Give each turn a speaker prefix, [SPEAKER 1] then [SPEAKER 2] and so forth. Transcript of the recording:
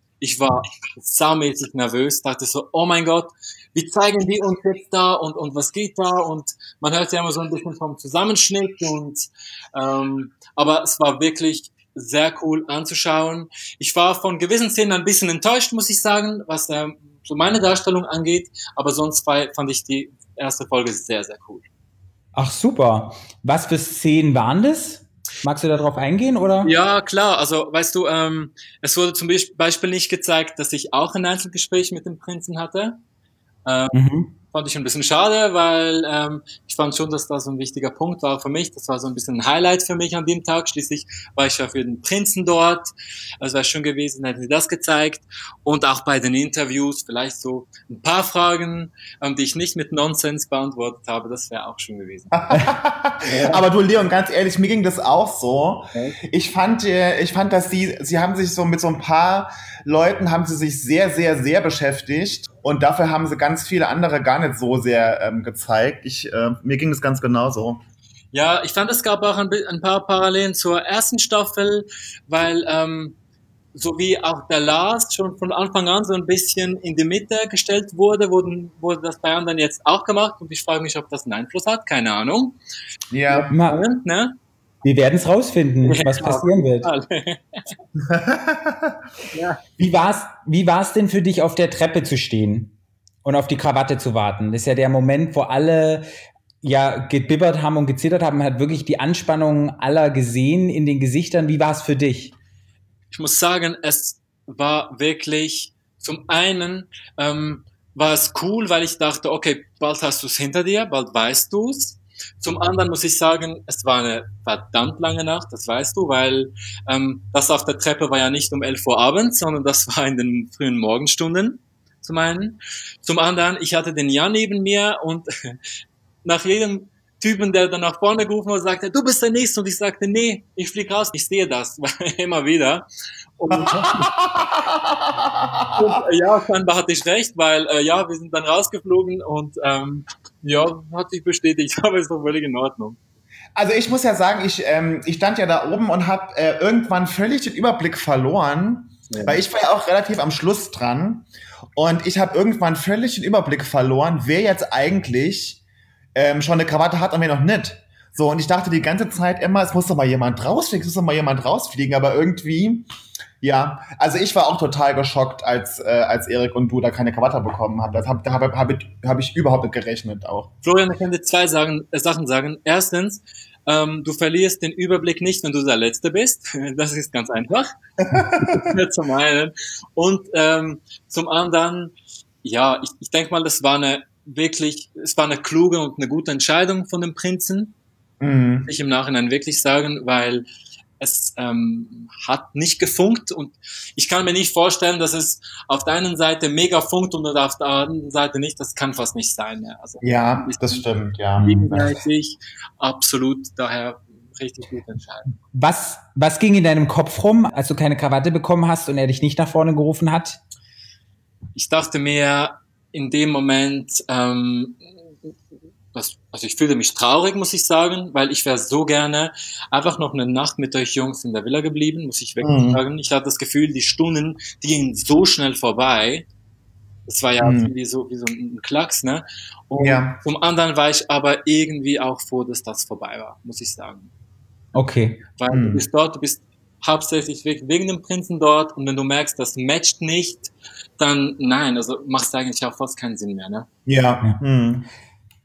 [SPEAKER 1] Ich war saumäßig nervös, dachte so, oh mein Gott, wie zeigen die uns jetzt da und, und was geht da? Und man hört ja immer so ein bisschen vom Zusammenschnitt und ähm, aber es war wirklich sehr cool anzuschauen. Ich war von gewissen Szenen ein bisschen enttäuscht, muss ich sagen, was ähm, so meine Darstellung angeht, aber sonst fand ich die erste Folge sehr, sehr cool.
[SPEAKER 2] Ach super. Was für Szenen waren das? Magst du darauf eingehen oder?
[SPEAKER 1] Ja, klar. Also, weißt du, ähm, es wurde zum Beispiel nicht gezeigt, dass ich auch ein Einzelgespräch mit dem Prinzen hatte. Ähm,
[SPEAKER 2] Mhm.
[SPEAKER 1] Fand ich ein bisschen schade, weil ähm, ich fand schon, dass das ein wichtiger Punkt war für mich. Das war so ein bisschen ein Highlight für mich an dem Tag. Schließlich war ich ja für den Prinzen dort. Also wäre schön gewesen, hätten sie das gezeigt. Und auch bei den Interviews vielleicht so ein paar Fragen, ähm, die ich nicht mit Nonsens beantwortet habe. Das wäre auch schön gewesen.
[SPEAKER 3] Aber du, Leon, ganz ehrlich, mir ging das auch so. Ich fand, äh, ich fand, dass sie, sie haben sich so mit so ein paar Leuten haben sie sich sehr, sehr, sehr beschäftigt. Und dafür haben sie ganz viele andere gar nicht so sehr ähm, gezeigt. Ich, äh, mir ging das ganz genauso.
[SPEAKER 1] Ja, ich fand, es gab auch ein, ein paar Parallelen zur ersten Staffel, weil ähm, so wie auch der Lars schon von Anfang an so ein bisschen in die Mitte gestellt wurde, wurden, wurde das bei anderen jetzt auch gemacht und ich frage mich, ob das einen Einfluss hat, keine Ahnung.
[SPEAKER 3] Ja.
[SPEAKER 1] Und, ne?
[SPEAKER 2] Wir werden es rausfinden, was
[SPEAKER 1] Ja.
[SPEAKER 2] passieren wird. Wie war's, wie war's denn für dich, auf der Treppe zu stehen und auf die Krawatte zu warten? Das ist ja der Moment, wo alle ja gebibbert haben und gezittert haben, Man hat wirklich die Anspannung aller gesehen in den Gesichtern. Wie war's für dich?
[SPEAKER 1] Ich muss sagen, es war wirklich zum einen ähm, war es cool, weil ich dachte, okay, bald hast du es hinter dir, bald weißt du es. Zum anderen muss ich sagen, es war eine verdammt lange Nacht, das weißt du, weil ähm, das auf der Treppe war ja nicht um 11 Uhr abends, sondern das war in den frühen Morgenstunden zum einen. Zum anderen, ich hatte den Jan neben mir und nach jedem Typen, der dann nach vorne gerufen hat sagte, du bist der Nächste. Und ich sagte, nee, ich fliege raus, ich sehe das. Immer wieder. Und, und äh, ja, scheinbar hatte ich recht, weil äh, ja, wir sind dann rausgeflogen und ähm, ja, hat sich bestätigt, aber ist doch völlig in Ordnung.
[SPEAKER 3] Also ich muss ja sagen, ich, ähm, ich stand ja da oben und habe äh, irgendwann völlig den Überblick verloren, ja. weil ich war ja auch relativ am Schluss dran und ich habe irgendwann völlig den Überblick verloren, wer jetzt eigentlich ähm, schon eine Krawatte hat und wer noch nicht. So, und ich dachte die ganze Zeit immer, es muss doch mal jemand rausfliegen, es muss doch mal jemand rausfliegen, aber irgendwie, ja, also ich war auch total geschockt, als, äh, als Erik und du da keine Krawatte bekommen habt. Das habe hab, hab, ich, hab ich überhaupt nicht gerechnet auch.
[SPEAKER 1] Florian, ich kann dir zwei sagen, äh, Sachen sagen. Erstens, ähm, du verlierst den Überblick nicht, wenn du der Letzte bist. Das ist ganz einfach. zum einen. Und ähm, zum anderen, ja, ich, ich denke mal, das war eine wirklich, es war eine kluge und eine gute Entscheidung von dem Prinzen mhm. ich im Nachhinein wirklich sagen, weil es ähm, hat nicht gefunkt und ich kann mir nicht vorstellen, dass es auf der einen Seite mega funkt und auf der anderen Seite nicht. Das kann fast nicht sein. Ja,
[SPEAKER 3] also, ja das stimmt, ja.
[SPEAKER 1] Gegenseitig, absolut, daher richtig gut entscheiden.
[SPEAKER 2] Was, was ging in deinem Kopf rum, als du keine Krawatte bekommen hast und er dich nicht nach vorne gerufen hat?
[SPEAKER 1] Ich dachte mir in dem Moment, ähm, das, also ich fühle mich traurig, muss ich sagen, weil ich wäre so gerne einfach noch eine Nacht mit euch Jungs in der Villa geblieben, muss ich wirklich mhm. sagen. Ich hatte das Gefühl, die Stunden, die gingen so schnell vorbei. Das war ja mhm. wie, so, wie so ein Klacks, ne? Und ja. zum anderen war ich aber irgendwie auch froh, dass das vorbei war, muss ich sagen.
[SPEAKER 2] Okay.
[SPEAKER 1] Weil mhm. du bist dort, du bist hauptsächlich wegen dem Prinzen dort und wenn du merkst, das matcht nicht, dann nein, also machst du eigentlich auch fast keinen Sinn mehr, ne?
[SPEAKER 3] Ja. ja. Mhm.